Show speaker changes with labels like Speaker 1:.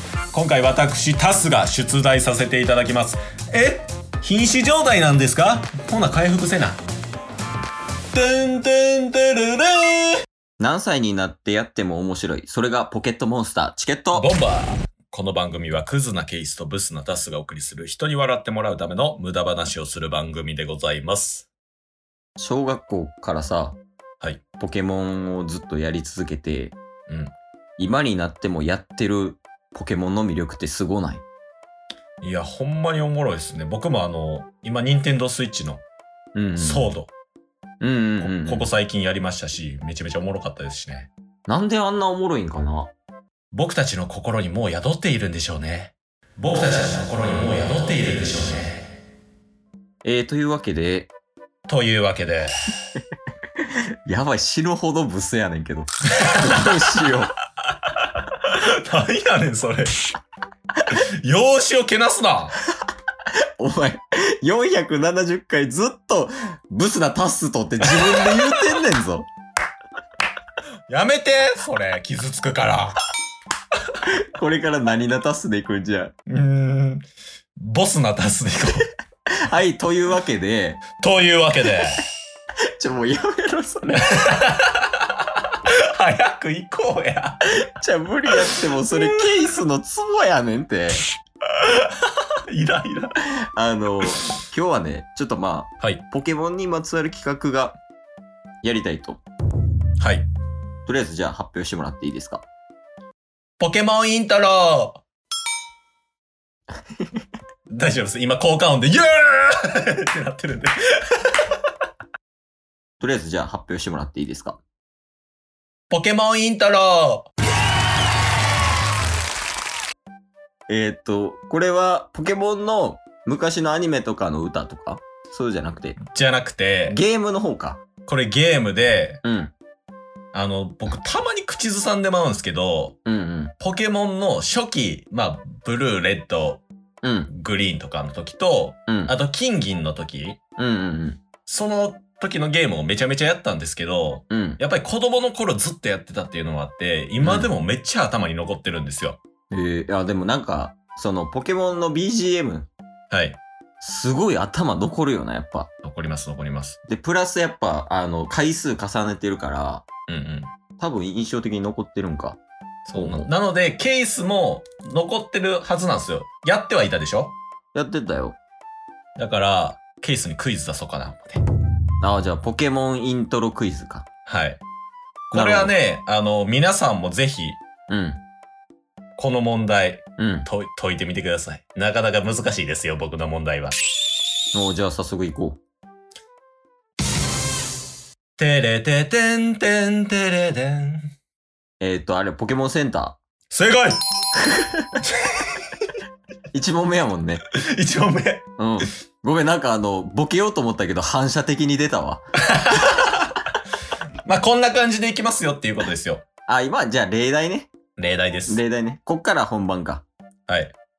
Speaker 1: 今回私タスが出題させていただきますえ瀕死状態なんですかほな回復せなトゥントゥントゥルルー
Speaker 2: 何歳になってやっても面白い。それがポケットモンスター、チケット。
Speaker 1: ボンバーこの番組はクズなケイスとブスなタスがお送りする人に笑ってもらうための無駄話をする番組でございます。
Speaker 2: 小学校からさ、
Speaker 1: はい
Speaker 2: ポケモンをずっとやり続けて、
Speaker 1: うん
Speaker 2: 今になってもやってるポケモンの魅力ってすごない。
Speaker 1: いや、ほんまにおもろいですね。僕もあの、今、ニンテンドースイッチの
Speaker 2: うん、うん。
Speaker 1: ソード、
Speaker 2: うんうんうん、
Speaker 1: こここ最近やりましたし、めちゃめちゃおもろかったですしね。
Speaker 2: なんであんなおもろいんかな
Speaker 1: 僕たちの心にもう宿っているんでしょうね。僕たちの心にもう宿っているんでしょうね。
Speaker 2: えー、というわけで、
Speaker 1: というわけで、
Speaker 2: やばい、死ぬほどブスやねんけど。どうしよう。
Speaker 1: 何やねん、それ。容姿をけなすな
Speaker 2: お前、470回ずっとブスなタスとって自分で言うてんねんぞ。
Speaker 1: やめてそれ、傷つくから。
Speaker 2: これから何なタスでいくんじゃ。
Speaker 1: うーん、ボスなタスでいこう。
Speaker 2: はい、というわけで、
Speaker 1: というわけで、
Speaker 2: ちょ、もうやめろ、それ。
Speaker 1: 早く行こうや。
Speaker 2: じゃあ無理やっても、 それケースのツボやねんって。
Speaker 1: イライラ。
Speaker 2: あの、今日はね、ちょっとまあ、
Speaker 1: はい
Speaker 2: ポケモンにまつわる企画がやりたいと。
Speaker 1: はい。
Speaker 2: とりあえずじゃあ発表してもらっていいですか。
Speaker 1: ポケモンイント ロ大丈夫です。今、効果音で、イエーイってなってるんで。
Speaker 2: とりあえずじゃあ発表してもらっていいですか。
Speaker 1: ポケモンイントロ
Speaker 2: えー、っと、これはポケモンの昔のアニメとかの歌とか、そうじゃなくて、
Speaker 1: じゃなくて、
Speaker 2: ゲームの方か。
Speaker 1: これゲームで、
Speaker 2: うん。
Speaker 1: あの、僕、たまに口ずさんでまうんですけど、
Speaker 2: うんうん。
Speaker 1: ポケモンの初期、まあ、ブルー、レッド、
Speaker 2: うん。
Speaker 1: グリーンとかの時と、
Speaker 2: うん。
Speaker 1: あと、金銀の時、
Speaker 2: うんうん
Speaker 1: その時のゲームをめちゃめちゃやったんですけど、
Speaker 2: うん。うん。
Speaker 1: やっぱり子供の頃ずっとやってたっていうのもあって、今でもめっちゃ頭に残ってるんですよ。
Speaker 2: えー、いや、でもなんか、そのポケモンの BGM、
Speaker 1: はい。
Speaker 2: すごい頭残るよな、やっぱ。
Speaker 1: 残ります、残ります。
Speaker 2: で、プラスやっぱ、あの、回数重ねてるから、
Speaker 1: うんうん。
Speaker 2: 多分印象的に残ってるんか。
Speaker 1: そうななので、ケースも残ってるはずなんですよ。やってはいたでしょ
Speaker 2: やってたよ。
Speaker 1: だから、ケースにクイズ出そうかな、って。
Speaker 2: ああ、じゃあ、ポケモンイントロクイズか。
Speaker 1: はい。これは
Speaker 2: な
Speaker 1: ね、あの、皆さんもぜひ、
Speaker 2: うん。
Speaker 1: この問題
Speaker 2: うん。
Speaker 1: 解い、解いてみてください。なかなか難しいですよ、僕の問題は。
Speaker 2: もう、じゃあ、早速行こ
Speaker 1: てれててんてんてれてん。
Speaker 2: う。えっ、ー、と、あれ、ポケモンセンタ
Speaker 1: 正解
Speaker 2: ー。一問目やもんね。
Speaker 1: 一問目。
Speaker 2: うん。ごめん、なんかあの、ボケようと思ったけど、反射的に出たわ。
Speaker 1: まあ、こんな感じでいきますよっていうことですよ。
Speaker 2: あ、今、じゃあ、例題ね。
Speaker 1: 例題です。
Speaker 2: 例題ね。こっから本番か。
Speaker 1: はい。